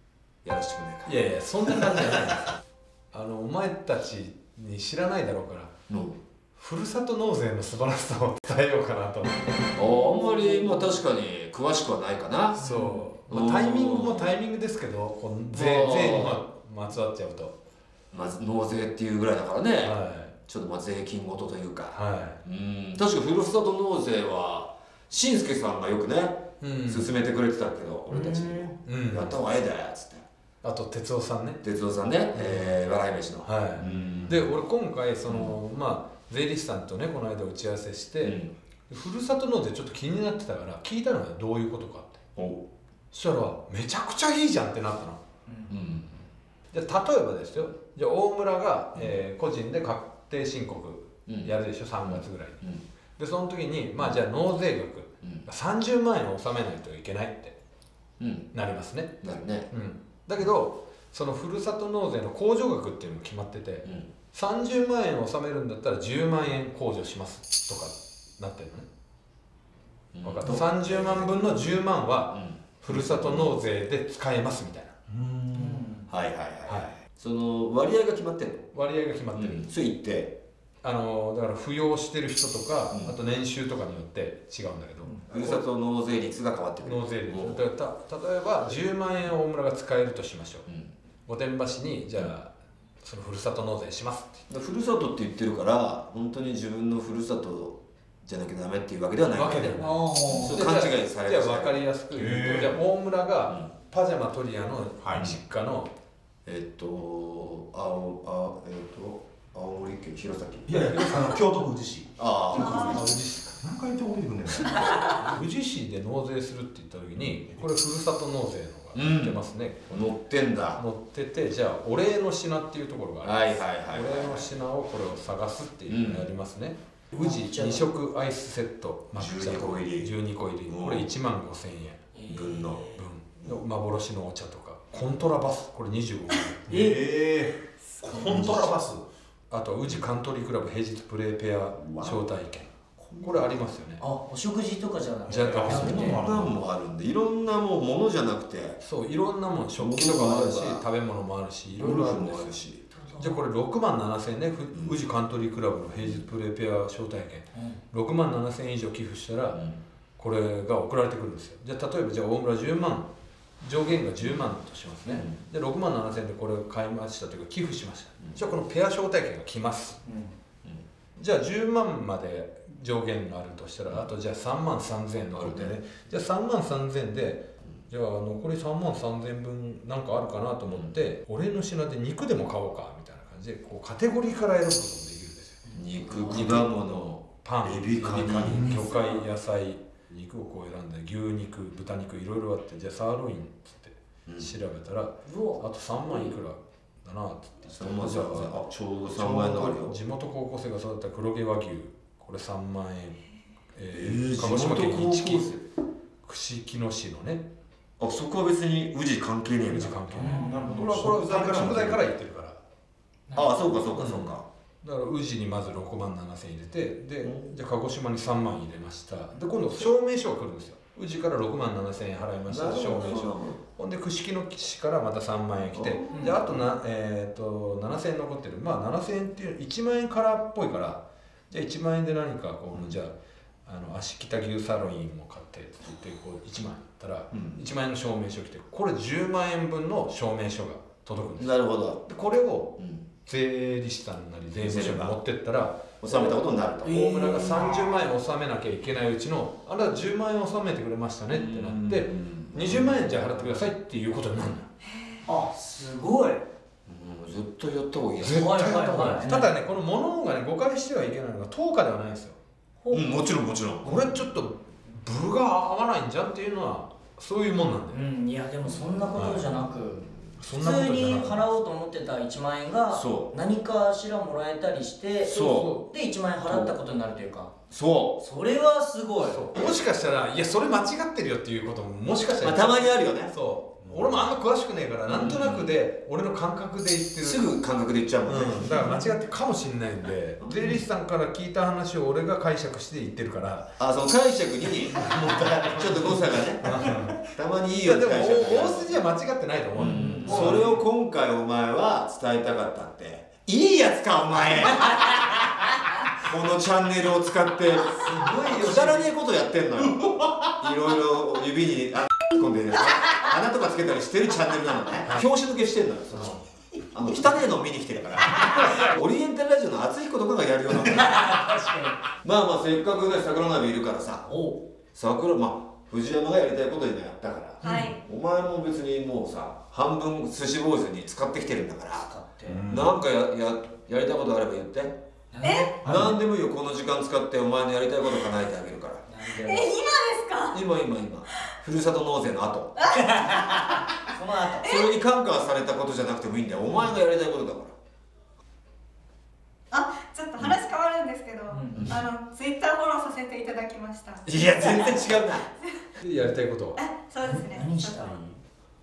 やらせてくれ。ないかいやいやそんな感じじゃないですよ。あのお前たちに知らないだろうから。うん。ふるさと納税の素晴らしさを伝えようかなと思って。ああんまりまあ確かに詳しくはないかな。そう、うん。まあ、タイミングもタイミングですけどこの税税にままつわっちゃうと。まず納税っていうぐらいだからね、はちょっとまあ税金ごとというか。い。はうん。確かふるさと納税はしんすけさんがよくね、いうん。勧めてくれてたけど俺たちにも、うん。やった方がええでっつってあと哲夫さんね。哲夫さんね、えー、笑い飯の、はい、うん。で俺今回その、まあ税理士さんとねこの間打ち合わせして、うん。ふるさと納税ちょっと気になってたから聞いたのがどういうことかって。お。そしたらめちゃくちゃいいじゃんってなったの。うん。じ例えばですよ。じゃあ大村が、えー個人で確定申告うん。やるでしょ3月ぐらいに。うん。でその時にまあじゃあ納税額うん。30万円納めないといけないってうん。なりますね、なるね。うん、だけどそのふるさと納税の控除額っていうのも決まっててうん。30万円納めるんだったら10万円控除しますとかなってるのね。分かった。30万分の10万はうん。ふるさと納税で使えますみたいはいはいはい、はい。その割合が決まってんの？な割合が決まってる、それ言って？あのだから扶養してる人とか、うん。あと年収とかによって違うんだけど、ふるさと納税率が変わってくる。納税率。例えば10万円大村が使えるとしましょう。うん。御殿場市にじゃあそのふるさと納税しますって。ふるさとって言ってるから本当に自分のふるさとじゃなきゃダメっていうわけではない。わけではない。勘違いされじゃあて分かりやすく言うとじゃあ大村がパジャマトリアの実家のえっと青あえっと青森県弘前いやいやあの京都府宇治市。ああ。宇治市何回言っててくんねん宇治市で納税するって言った時にこれふるさと納税のが載ってますね、乗ってんだ。載っててじゃあお礼の品っていうところがあるはいはいはいはい。お礼の品をこれを探すっていうのをやりますね、宇治2食アイスセット抹茶。12個入り。12個入り。うん。これ1万5000円。分の。分の。幻のお茶とか。コントラバス。これ25円。ええコントラバス？あと宇治カントリークラブ平日プレーペア招待券。これありますよね。あお食事とかじゃなくて。じゃなくてもあるんでいろんなもうものじゃなくて。そういろんなもん食器とかもあるし食べ物もあるしいろいろあるんですよ。じゃあこれ6万7000円ね。ふ宇治カントリークラブの平日プレーペア招待券。6万7000円以上寄付したらこれが送られてくるんですよ。じゃあ例えばじゃあ大村10万上限が10万としますね、で6万7000円でこれを買いましたというか寄付しました、じゃあこのペア招待券が来ます、じゃあ10万まで上限があるとしたらあとじゃあ3万3000円残ってね、じゃあ3万3000円でじゃあ残り3万3000円分なんかあるかなと思って、俺の品で肉でも買おうかみたいな感じでこうカテゴリーから選ぶこともできるんですよ。肉果物パンエビカニ。魚介野菜肉をこう選んで牛肉豚肉いろいろあってじゃあサーロインっつって調べたら、あと3万いくらだなっつって3万じゃ3000ああちょうど3万円のあるよ地元高校生が育った黒毛和牛。これ3万円、ええー鹿児島県地元高校一木串木野市のね。あそこは別に宇治関係ねえんだ。宇治関係ない。なるほこれはこれは食材からい言ってるから。あそうかそうかそうかだから宇治にまず6万7千入れてで、じゃあ鹿児島に3万入れました。で今度証明書が来るんですよ。宇治から6万7千円払いました証明書。ほんで串木の市からまた3万円来て、であとな、えー、と7000円残ってる。まあ7000円っていう1万円からっぽいからじゃあ1万円で何かこう、じゃああの足北牛サーロインも買ってって言ってこう1万円やったら、うん。1万円の証明書来てこれ10万円分の証明書が届くんですなるほど。でこれをうん税理士さんなり税務署に持ってったら納めたことになると。大村が30万円納めなきゃいけないうちのあなた10万円納めてくれましたねってなって20万円じゃあ払ってくださいっていうことになるんだよあすごい。うん絶対やった方がいいやつ絶対やったはい方がいいはいはい。ただねこの物がね誤解してはいけないのが10日ではないんですよ。う。んもちろんもちろん。これちょっとブルが合わないんじゃんっていうのはそういうもんなんだよ。うんいやでもそんなことじゃなく、そんなこと普通に払おうと思ってた1万円がそう。何かしらもらえたりしてそで1万円払ったことになるというか。そそれはすごい。もしかしたらいやそれ間違ってるよっていうことももしかしうたら、まあたまにあるよね。そう。俺もあんま詳しくねえからなんとなくで俺の感覚で言ってる。すぐ感覚で言っちゃうもんね。うん、だから間違ってるかもしれないんで税理士さんから聞いた話を俺が解釈して言ってるから。あその解釈に ちょっと誤差がね。たまにいいよって解釈大筋は間違ってないと思う、それを今回お前は伝えたかったって。いいやつかお前。このチャンネルを使って。すごいよ。くだらねえことやってんのよ。いろいろ指にあ突っ込んでね穴とかつけたりしてるチャンネルなのね。拍子抜けしてんのよそのあの汚ねえのを見に来てるから。オリエンタルラジオの熱い子とかがやるようなまあ確かに。まあせっかくね桜鍋いるからさ。桜まあ藤山がやりたいこと今やったから。はい。お前も別にもうさ半分寿司坊主に使ってきてるんだから。使って、なんかやややりたいことあれば言って。え？何でもいいよこの時間使ってお前のやりたいこと叶えてあげるから。え今ですか？今今今。ふるさと納税の後。その後。それに感化されたことじゃなくてもいいんだよ。お前がやりたいことだから。あちょっと話変わるんですけど、ん。あのツイッターフォローさせていただきました。いや全然違うなでやりたいことは。えそうですね。何したい